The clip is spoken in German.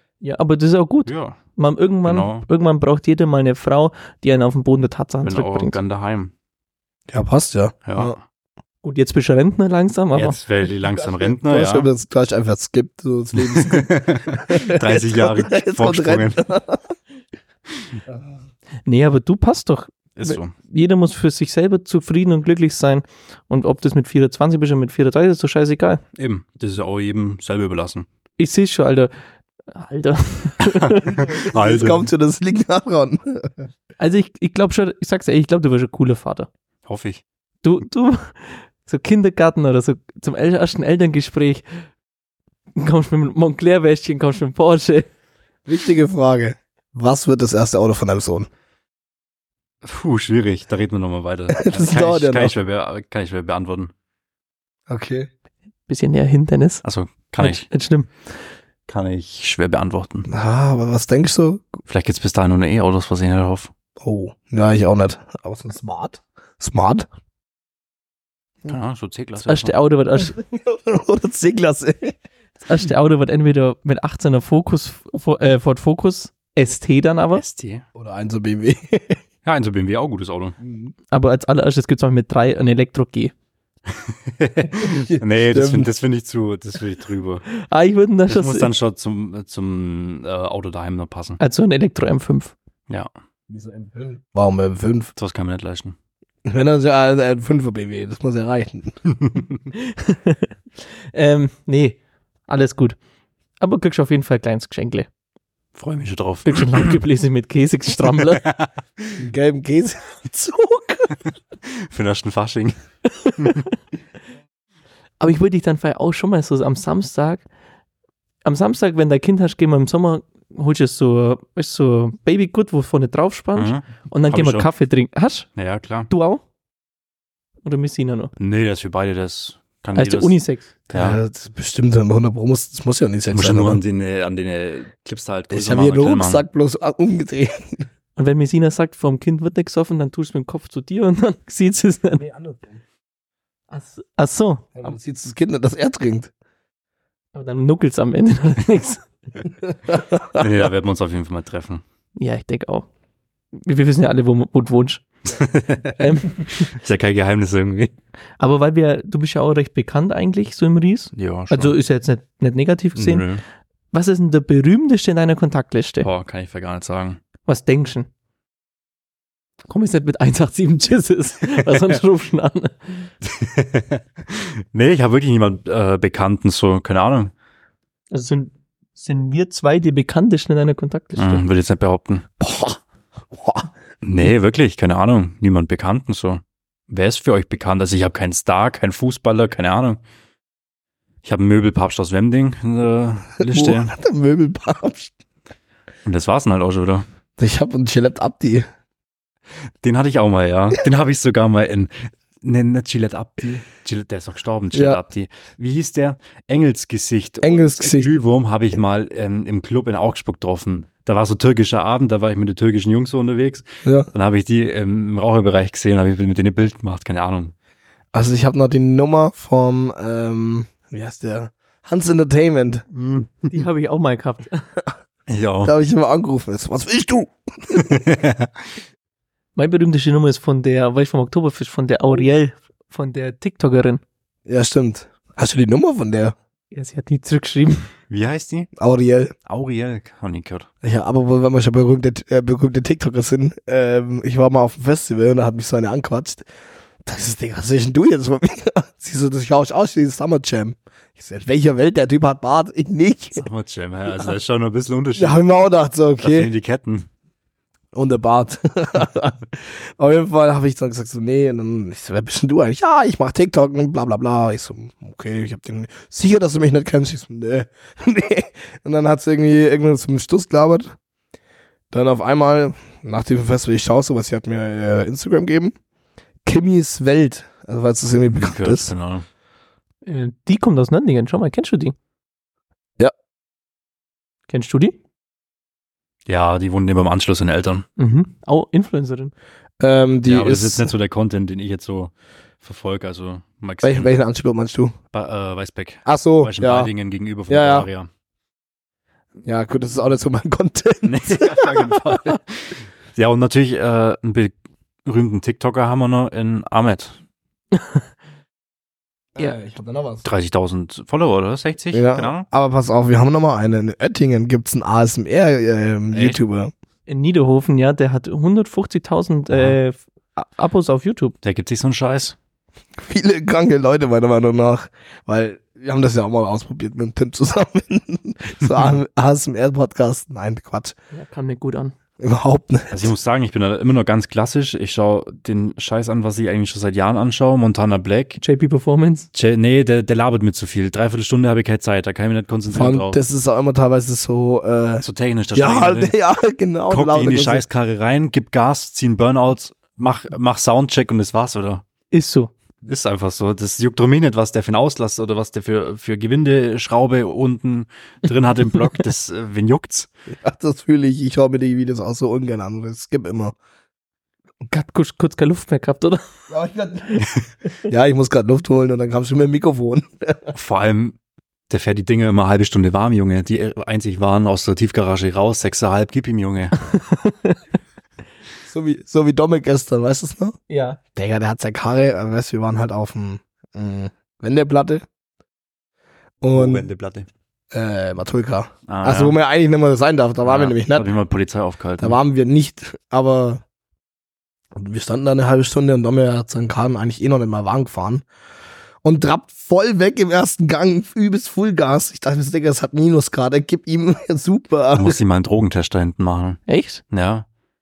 Ja, aber das ist auch gut. Ja, Man, irgendwann, Genau. irgendwann braucht jeder mal eine Frau, die einen auf den Boden der Tatsachen bin auch zurückbringt. gern daheim. Ja, passt ja. Ja. Gut, jetzt bist du Rentner langsam, aber Jetzt werde ich langsam Du Rentner, hast, ja. das, du hast einfach skippt, so das Leben. 30 Jetzt Jahre kommt- jetzt kommt vorgesprungen. nee, aber du passt doch. Ist so. Jeder muss für sich selber zufrieden und glücklich sein. Und ob das mit 24 bist oder mit 34, ist doch scheißegal. Eben, das ist ja auch jedem selber überlassen. Ich sehe schon, Alter. Alter. Also, Jetzt kommt schon das Link daran. Also ich, ich glaube schon, ich sag's ehrlich, ich glaube, du wirst ein cooler Vater. Hoffe ich. Du, du, so Kindergarten oder so zum el- ersten Elterngespräch, kommst mit einem Montclair-Wäschchen, kommst mit einem Porsche. Wichtige Frage. Was wird das erste Auto von deinem Sohn? Puh, schwierig. Da reden wir nochmal weiter. Also, Das kann, dauert ich, ja kann, noch. ich schwer, bea- kann ich schwer beantworten. Okay. bisschen näher hin, Dennis. Also kann nicht, ich, Nicht schlimm. kann ich schwer beantworten. Ah, aber was denkst du? Vielleicht geht's bis dahin ohne E-Autos, was ich nicht hoffe. Oh, ja, ich auch nicht. Aber so ein Smart? Smart? Keine Ahnung, so C-Klasse. Das erste Auto wird erst Oder C-Klasse? Das erste Auto wird entweder mit 18er Focus, Fo- äh, Ford Focus, ST dann aber. ST. Oder ein so BMW. Ja, ein so BMW auch ein gutes Auto. Aber als allererstes gibt es mit 3 ein Elektro-G. nee, das Stimmt. finde find ich zu, das finde ich drüber. Ah, ich würde das, Das muss das dann schon zum, zum äh, Auto daheim noch passen. Also ein Elektro M5. Wieso M5? Warum M5? Das kann man nicht leisten. Wenn das ja ein ein 5er BMW, das muss ja reichen. ähm, nee, alles gut. Aber kriegst du auf jeden Fall ein kleines Geschenkle. Freue mich schon drauf. Kriegst du ein Landgebläse mit Käsestrammler. Einen gelben Käseanzug. Für den ersten Fasching. Aber ich würde dich dann vielleicht auch schon mal so am Samstag, am Samstag, wenn dein Kind hast, gehen wir im Sommer, holst du so, weißt, du, so Babygut, wo vorne drauf spannst Mhm. und dann Hab gehen ich wir schon. Kaffee trinken. Hast Ja, klar. du auch? Oder Messina noch? Nee, dass wir beide das. Kann Also jedes- Unisex. Ja. Ja. Das ist bestimmt 100 Pro, muss, das muss ja nicht sein. Muss ja sein, nur aber an den, äh, an den äh, Clips da halt Ich größer habe hier machen, den kleiner machen. Rucksack bloß umgedreht. Und wenn Messina sagt, vom Kind wird nichts offen, dann tust du mit dem Kopf zu dir und dann sieht sie es dann. Nee, andersrum. Ach so. Aber das sieht das Kind nicht, dass er trinkt. Aber dann nuckelt es am Ende noch nichts. Nee, da werden wir uns auf jeden Fall mal treffen. Ja, ich denke auch. Wir, wir wissen ja alle, wo, wo du wohnst. ähm, Ist ja kein Geheimnis irgendwie. aber weil wir, du bist ja auch recht bekannt eigentlich, so im Ries. Ja, Also ist ja jetzt nicht, nicht negativ gesehen. Nö. Was ist denn der berühmteste in deiner Kontaktliste? Boah, kann ich ja gar nicht sagen. Was denkst du? Komm jetzt nicht mit 187 Jizzes, weil sonst rufst du ihn an. nee, ich habe wirklich niemanden äh, Bekannten, so, keine Ahnung. Also sind, sind wir zwei die bekanntesten in deiner Kontaktliste? Mhm, Würde jetzt nicht behaupten. Boah. Boah. Nee, wirklich, keine Ahnung. Niemand Bekannten, so. Wer ist für euch bekannt? Also ich habe keinen Star, keinen Fußballer, keine Ahnung. Ich habe einen Möbelpapst aus Wemding in der Liste. Boah, der Möbelpapst. Und das war's dann halt auch schon wieder. Ich habe einen Gillette Abdi. Den hatte ich auch mal, ja. Den habe ich sogar mal in. Ne, ne, Gillette Abdi. Gillette, der ist doch gestorben, Gillette Ja. Abdi. Wie hieß der? Engelsgesicht. Äh, Engelsgesicht. Glühwurm habe ich mal ähm, im Club in Augsburg getroffen. Da war so türkischer Abend, da war ich mit den türkischen Jungs so unterwegs. Ja. Dann habe ich die ähm, im Raucherbereich gesehen, habe ich mit denen ein Bild gemacht, keine Ahnung. Also ich habe noch die Nummer vom, ähm, wie heißt der? Hans Entertainment. Die habe ich auch mal gehabt. Ich auch. Da habe ich immer angerufen. Jetzt, Was willst du? Meine berühmteste Nummer ist von der, weil ich vom Oktoberfisch, von der Auriel, von der TikTokerin. Ja, stimmt. Hast du die Nummer von der? Ja, sie hat nie zurückgeschrieben. Wie heißt die? Auriel. Auriel, habe ich gehört. Ja, aber wo- wenn wir schon berühmte, äh, berühmte TikToker sind, ähm, ich war mal auf dem Festival und da hat mich so eine anquatscht. Das ist, Digga, was willst denn du jetzt von mir? Sie so, das schaust aus wie dieses Summer Jam. Ich so, in welcher Welt? Der Typ hat Bart, ich nicht. Sag mal, Jam, ja, also da ist schon noch ein bisschen Unterschied. Da hab ich mir auch gedacht, so, Das sind okay. die Ketten. Und der Bart. auf jeden Fall habe ich dann gesagt, so, nee, und dann, ich so, wer bist denn du eigentlich? Ja, ich mach TikTok und bla bla bla. Ich so, okay, ich hab den, sicher, dass du mich nicht kennst. Ich so, nee. nee. Und dann hat sie irgendwie irgendwann zum Stuss gelabert. Dann auf einmal, nach dem Festival, ich schaue so, was sie hat mir äh, Instagram gegeben. Kimmys Welt. Also, falls das irgendwie bekannt Gehört, ist. keine Ahnung. Äh, Die kommt aus Nördlingen, schau mal, kennst du die? Ja. Kennst du die? Ja, die wohnen immer im Anschluss in Eltern. Mhm. Auch Influencerin. Ähm, die ja, aber ist, das ist nicht so der Content, den ich jetzt so verfolge. Also Max welchen, welchen Anspruch meinst du? ba äh, Weißbeck. Ach so, Oh, ja. Weißenbadingen gegenüber von Ja, ja. Bavaria. Ja, gut, das ist auch nicht so mein Content. Nee, auf gar keinen Fall. ja, und natürlich äh, einen berühmten TikToker haben wir noch in Ahmed. Ja. Äh, ich hab da noch was. 30.000 Follower, oder? Genau. 60? Ja, Keine Ahnung. aber pass auf, wir haben noch mal einen. In Oettingen gibt's einen ähm, Echt? ASMR-YouTuber. In Niederhofen, ja, der hat 150.000 äh, A- Abos auf YouTube. Der gibt sich so einen Scheiß. Viele kranke Leute, meiner Meinung nach. Weil wir haben das ja auch mal ausprobiert mit dem Tim zusammen. so ASMR-Podcast. Nein, Quatsch. Ja, kam mir gut an. Überhaupt nicht. Also ich muss sagen, ich bin da immer noch ganz klassisch. Ich schaue den Scheiß an, was ich eigentlich schon seit Jahren anschaue. Montana Black. JP Performance. Che- Nee, der, der labert mir zu viel. Dreiviertel Stunde habe ich keine Zeit, da kann ich mich nicht Vor konzentrieren allem, drauf. das ist auch immer teilweise so, äh, so technisch, da ja, steige ich nicht hin. ja, genau. Guck laut in die und so. Scheißkarre rein, gib Gas, zieh einen Burnout, mach, mach Soundcheck und das war's, oder? Ist so. Ist einfach so. Das juckt doch mich nicht, was der für einen Auslass oder was der für, für Gewindeschraube unten drin hat im Block. Das, äh, wen juckt's? Ach, das fühle ich. Ich schaue mir die Videos auch so ungern an. Es gibt immer. Gott, kurz, kurz keine Luft mehr gehabt, oder? Ja, ich muss gerade Luft holen und dann kam schon mit dem Mikrofon. Vor allem, der fährt die Dinge immer eine halbe Stunde warm, Junge. Die äh, einzig waren aus der Tiefgarage raus, sechseinhalb, gib ihm, Junge. So wie, so wie Domme gestern, weißt du es noch? Ja. Digga, der hat seine Karre, äh, weißt, du, wir waren halt auf dem äh, Wendeplatte und Wendeplatte. äh, Matulka. Ah, Also wo man ja eigentlich nicht mehr sein darf, da waren wir nämlich Da nicht. hab ich mal die Polizei aufgehalten. Da waren wir nicht, aber wir standen da eine halbe Stunde und Domme hat seinen Kahn eigentlich eh noch nicht mal warm gefahren. Und trappt voll weg im ersten Gang, übelst Fullgas. Ich dachte mir, so, Digga, es hat Minusgrade, gib ihm da super. muss ich mal einen Drogentest da hinten machen. Echt? Ja.